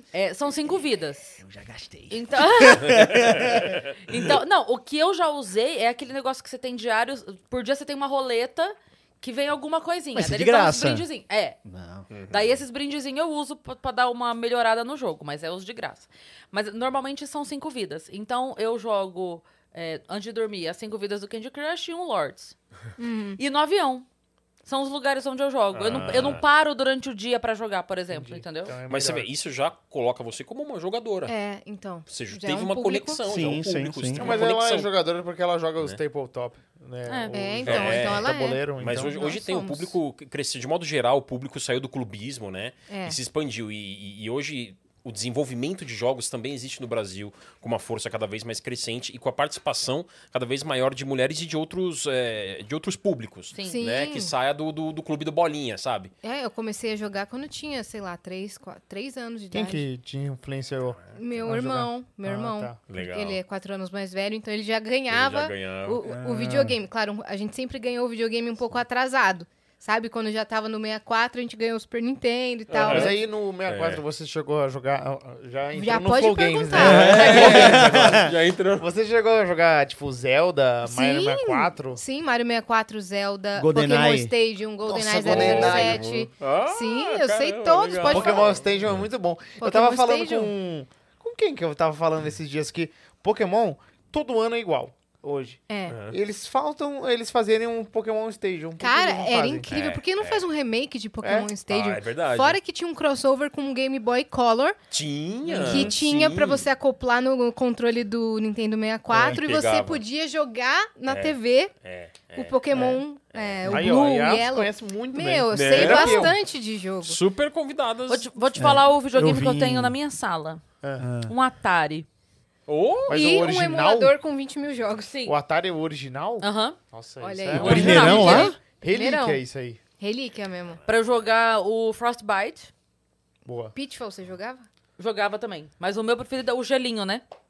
é, são cinco vidas. Eu já gastei. Então... então, não, o que eu já usei é aquele negócio que você tem diários. Por dia você tem uma roleta que vem alguma coisinha. Mas é Daí de eles dão uns graça. brindezinhos. É. Não. Daí esses brindezinhos eu uso pra pra dar uma melhorada no jogo, mas é os de graça. Mas normalmente são cinco vidas. Então eu jogo, é, antes de dormir, as cinco vidas do Candy Crush e um Lords. E no avião. São os lugares onde eu jogo. Eu, não, eu não Ah. paro durante o dia pra jogar, por exemplo, entendeu? Então é Mas você vê, melhor. isso já coloca você como uma jogadora. É, então. Você já teve é um uma público. conexão, já é Sim, um sim, público, você sim. tem Não, uma mas ela é conexão. jogadora porque ela joga os tabletop, né? É. Os- É, então, É, então ela é. tabuleiro, Mas então. hoje, nós hoje tem o somos. público cresceu de modo geral, o público saiu do clubismo, né? É. E se expandiu. E, e- e hoje o desenvolvimento de jogos também existe no Brasil com uma força cada vez mais crescente e com a participação cada vez maior de mulheres e de outros, é, de outros públicos. Sim. Né? Sim. Que saia do, do, do clube do bolinha, sabe? É, eu comecei a jogar quando eu tinha, sei lá, 3, 4, 3 anos de Quem idade. que te influenciou? Meu a jogar? irmão, meu Ah, irmão. tá. Legal. Ele é 4 anos mais velho, então ele já ganhava, Ele já ganhava. O, o videogame. Claro, a gente sempre ganhou o videogame um pouco atrasado. Sabe, quando já tava no 64, a gente ganhou o Super Nintendo e tal. né? Mas aí no 64 É. você chegou a jogar. ah, Já entrou Tá, já no pode Flow Games, né? perguntar. Já entrou. Você chegou a jogar, tipo, Zelda, Mario Sim. 64? Sim, Mario 64, Zelda, GoldenEye. Pokémon Stadium, GoldenEye Nossa, GoldenEye. 007. Sim, eu sei todos, pode Pokémon Stadium é muito bom. eu Pokémon tava falando Stadium. com. Com quem que eu tava falando esses dias que Pokémon todo ano é igual, hoje. É. Eles faltam eles fazerem um Pokémon Stadium. Por que Cara, eles não era fazem? incrível. É, Por que não faz um remake de Pokémon Stadium? Ah, é verdade. Fora que tinha um crossover com o Game Boy Color, Tinha. que tinha sim. pra você acoplar no controle do Nintendo 64 É, e você pegava. podia jogar na TV É, o Pokémon, é, o Aí, ó, Blue, o e É, elas Yellow. conhecem muito bem. Meu, eu Né? sei Era eu. bastante de jogo. Super convidadas. Vou te, vou te falar o videogame que eu vim- tenho na minha sala. É. Um Atari. Oh, Mas e o um original, emulador com 20 mil jogos. Sim. o Atari é original? Aham. Nossa, Olha isso aí. é O uma original. Primeirão lá? relíquia Primeirão. isso aí. Relíquia mesmo. Pra eu jogar o Frostbite, Boa. Pitfall, você jogava? jogava também. Mas o meu preferido é o gelinho, né?